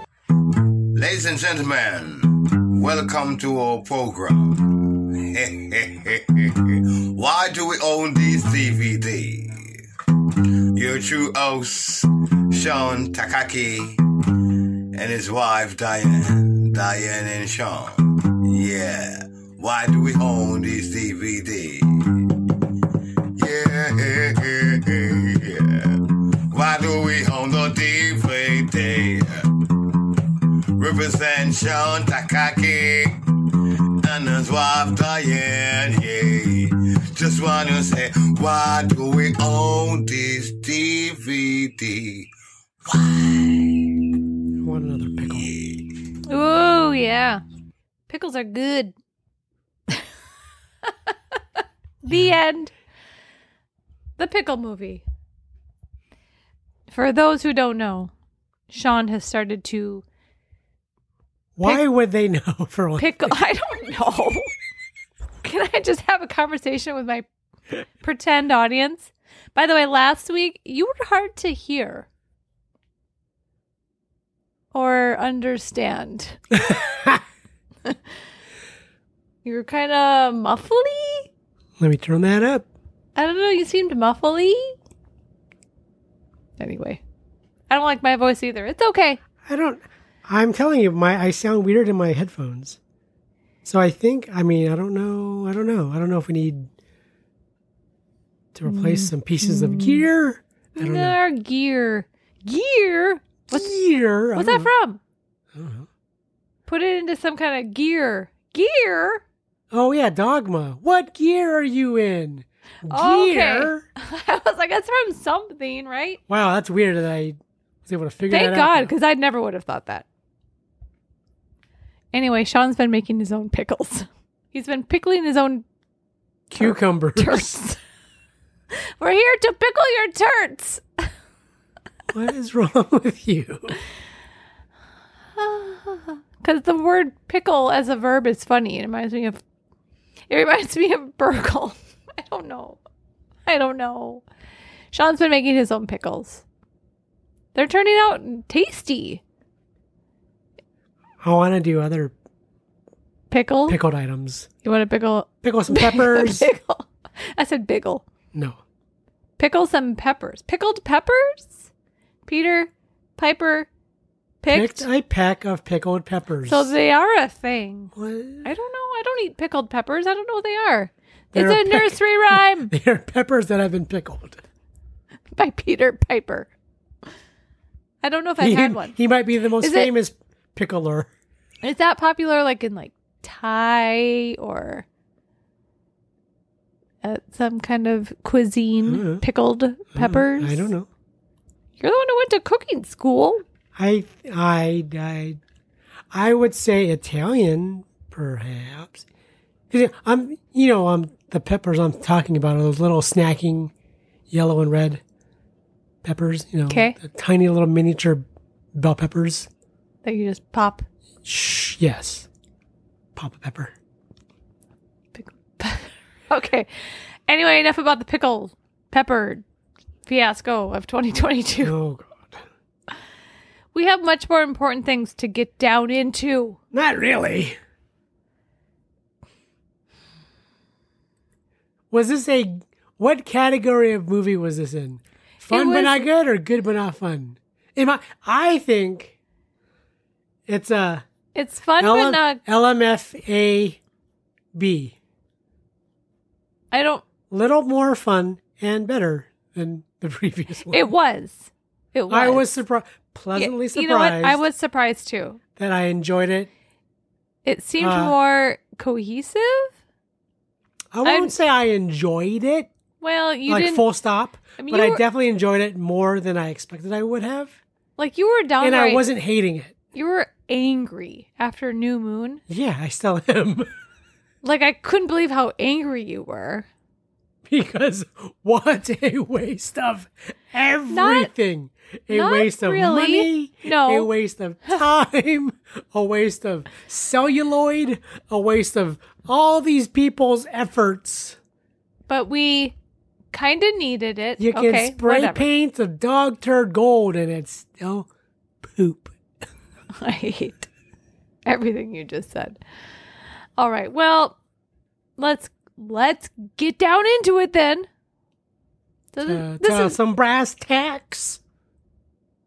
Ladies and gentlemen, welcome to our program. Why do we own these DVDs? Your true host, Sean Takaki, and his wife, Diane. Diane and Sean. Yeah. Why do we own these DVDs? Yeah. Why do we own the DVD? Represent Sean Takaki and his wife Diane. Yeah. Just wanna say, why do we own this DVD? I want another pickle. Ooh, yeah. Pickles are good. the end. The pickle movie. For those who don't know, Sean has started to Why would they know for one? pickle. I don't know. Can I just have a conversation with my pretend audience? By the way, last week you were hard to hear or understand. you were kind of muffly. Let me turn that up. I don't know. You seemed muffly. Anyway, I don't like my voice either. It's okay. I don't. I'm telling you, my I sound weird in my headphones. So I think. I mean, I don't know. I don't know. I don't know if we need to replace some pieces Mm-hmm. of gear. I don't know. Our gear, gear. What's gear? I What's that don't from? know. I don't know. Put it into some kind of gear. Gear? Oh yeah, dogma. What gear are you in? Oh, okay. Gear. I was like, that's from something, right? Wow, that's weird that I was able to figure Thank that out. God, because I never would have thought that. Anyway, Sean's been making his own pickles. He's been pickling his own Cucumbers. turts. We're here to pickle your turts. What is wrong with you? Because the word pickle as a verb is funny. It reminds me of it reminds me of burgle. I don't know. I don't know. Sean's been making his own pickles. They're turning out tasty I want to do other pickle. pickled items. You want to pickle Pickle some peppers. pickle? I said biggle. no. Pickle some peppers. Pickled peppers. Peter Piper picked. picked a peck of pickled peppers. so they are a thing. What? I don't know. I don't eat pickled peppers. I don't know what they are. They're a it's a pick- nursery rhyme. They are peppers that have been pickled. by Peter Piper. I don't know if I've he, had one. he might be the most Is it- famous pickler. Is that popular like in like Thai or at some kind of cuisine? Mm. Pickled peppers? I don't know. You're the one who went to cooking school. I I I I would say Italian, perhaps. 'Cause I'm you know I'm the peppers I'm talking about are those little snacking, yellow and red peppers. You know, Okay. the tiny little miniature bell peppers. That you just pop Shh, yes, Papa Pepper. pickled pepper. okay. Anyway, enough about the pickle pepper fiasco of 2022. Oh God, We have much more important things to get down into. not really. Was this a what category of movie was this in? Fun but was- not good, or good but not fun? Am I? I think it's a It's fun, L- but not. LMFAB. I don't Little more fun and better than the previous one. It was. It was. I was surprised, pleasantly You surprised. know what? I was surprised too. that I enjoyed it. It seemed Uh, more cohesive. I won't I'm- say I enjoyed it, Well, you like didn't full stop, I mean, but you I were- definitely enjoyed it more than I expected I would have, like you were downright. and I wasn't hating it. You were angry after New Moon. Yeah, I still am Like I couldn't believe how angry you were. because what a waste of everything. a not waste of really. money, No. a waste of time, a waste of celluloid, a waste of all these people's efforts. But we kind of needed it. You can okay, spray whatever. paint a dog turd gold and it's still poop. I hate. everything you just said. All right. Well, let's let's get down into it then. So th- Uh, this to is some brass tacks.